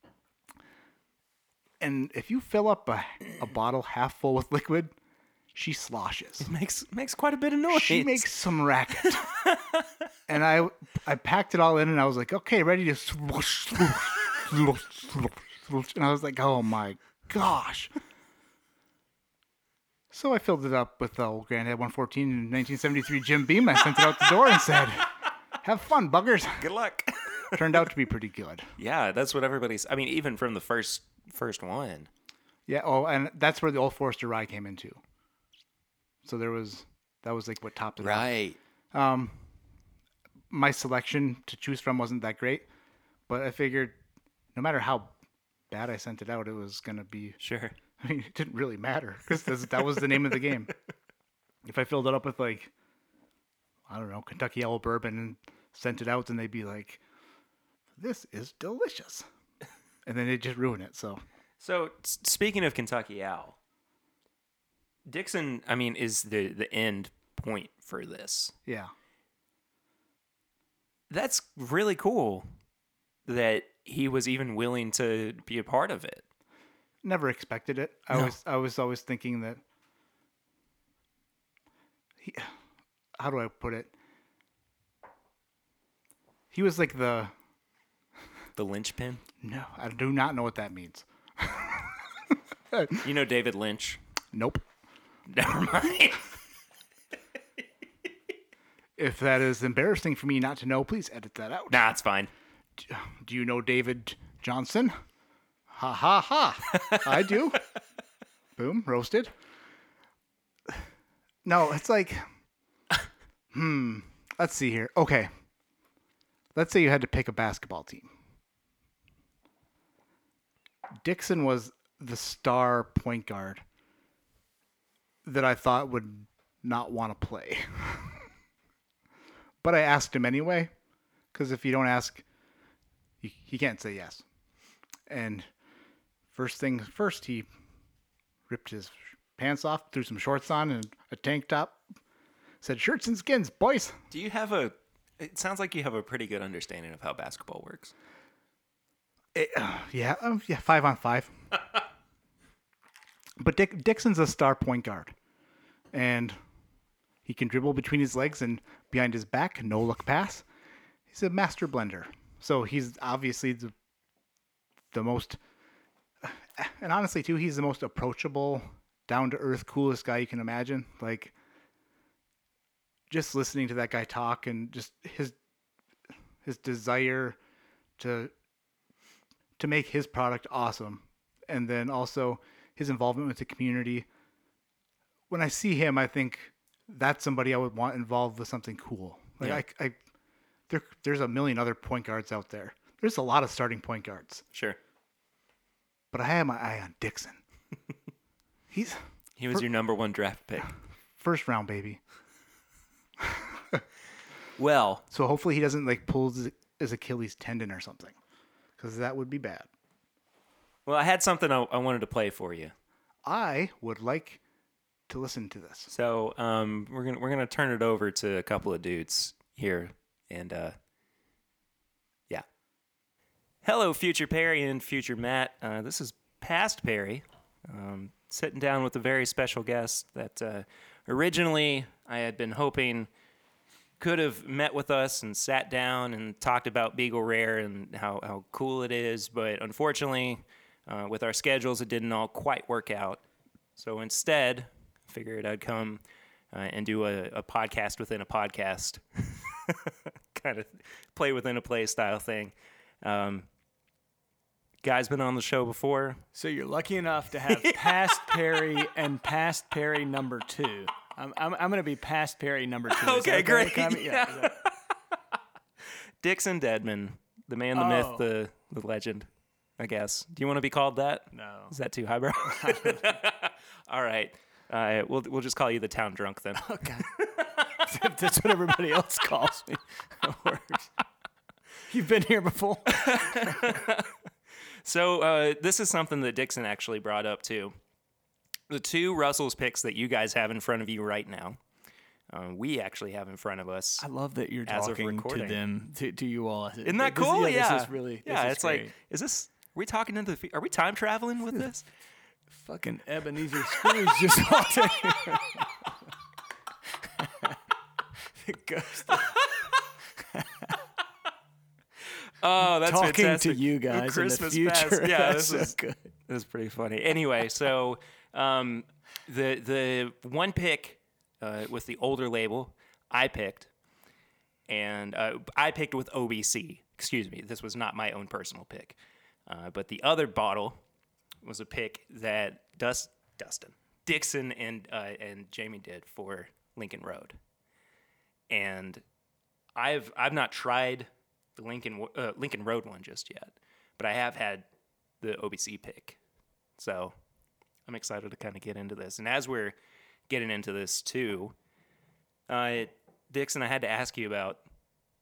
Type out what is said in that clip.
And if you fill up a, a bottle half full with liquid, she sloshes. Makes makes quite a bit of noise. She makes some racket. and I I packed it all in and I was like, okay, ready to swoosh, swoosh, swoosh, swoosh, swoosh. and I was like, oh my gosh. So I filled it up with the Old Grand-Dad 114 in 1973 Jim Beam. I sent it out the door and said, have fun, buggers. Good luck. Turned out to be pretty good. yeah, that's what everybody's I mean even from the first first one. Yeah. Oh, and that's where the Old Forester Rye came into. So there was that was like what topped it. off. Right. Um, my selection to choose from wasn't that great, but I figured no matter how bad I sent it out, it was gonna be. Sure. I mean, it didn't really matter because that was the name of the game. If I filled it up with like, I don't know, Kentucky Owl Bourbon and sent it out, then they'd be like, "This is delicious," and then they just ruin it. So So speaking of Kentucky Owl, Dixon, I mean, is the the end point for this. yeah, That's really cool that he was even willing to be a part of it. never expected it. I No. was I was always thinking that. He, how do I put it? He was like the The linchpin. no, I do not know what that means. You know David Lynch. Nope. Never mind. If that is embarrassing for me not to know, please edit that out. nah, it's fine. Do you know David Johnson? Ha ha ha. I do. Boom, roasted. No, it's like, hmm. Let's see here. Okay. Let's say you had to pick a basketball team. Dixon was the star point guard that I thought would not want to play. but I asked him anyway, because if you don't ask, he, he can't say yes. And first thing first, he ripped his pants off, threw some shorts on, and a tank top. Said, "Shirts and skins, boys." Do you have a? It sounds like you have a pretty good understanding of how basketball works. It- yeah, um, yeah, five on five. but Dick, Dixon's a star point guard, and he can dribble between his legs and behind his back, no look pass. He's a master blender, so he's obviously the the most, and honestly too, he's the most approachable, down to earth, coolest guy you can imagine. Like, just listening to that guy talk and just his his desire to to make his product awesome and then also his involvement with the community when I see him, I think that's somebody I would want involved with something cool. Like Yeah. I, I there, there's a million other point guards out there. There's a lot of starting point guards, Sure. but I have my eye on Dixon. He's He was your number one draft pick. first round baby. Well, So hopefully he doesn't like pull his Achilles tendon or something, because that would be bad. well, I had something I, I wanted to play for you. I would like to listen to this. So um, we're gonna we're gonna turn it over to a couple of dudes here, and uh, yeah. Hello, future Perry and future Matt. Uh, this is past Perry, um, sitting down with a very special guest that uh, originally I had been hoping could have met with us and sat down and talked about Beagle Rare and how, how cool it is, but unfortunately, uh, with our schedules, it didn't all quite work out. So instead, I figured I'd come uh, and do a, a podcast within a podcast, kind of play within a play style thing. Um, guy's been on the show before. So you're lucky enough to have past Perry and past Perry number two. I'm, I'm, I'm going to be past Perry number two. Okay, great. I yeah. Dixon Dedman, the man, the Oh. myth, the, the legend, I guess. Do you want to be called that? no. Is that too highbrow? All right. Uh, we'll, we'll just call you the town drunk then. Okay. That's what everybody else calls me. Works. You've been here before. So uh, this is something that Dixon actually brought up too. The two Russell's picks that you guys have in front of you right now, uh, we actually have in front of us. I love that you're As talking to them, to, to you all. Isn't that This- cool? Yeah, yeah. This is really. this yeah. it's great. like, is this? Are we talking into the? Are we time traveling with this? fucking Ebenezer Scrooge just walked in here. the ghost Oh, that's talking fantastic. to you guys in the future. past. Yeah, this so is good. This is pretty funny. Anyway, so um, the the one pick uh, with the older label I picked, and uh, I picked with OBC. Excuse me, this was not my own personal pick, uh, but the other bottle was a pick that Dust Dustin Dixon and uh, and Jamie did for Lincoln Road, and I've I've not tried the Lincoln uh, Lincoln Road one just yet, but I have had the OBC pick. So I'm excited to kind of get into this. And as we're getting into this too, uh, Dixon, I had to ask you about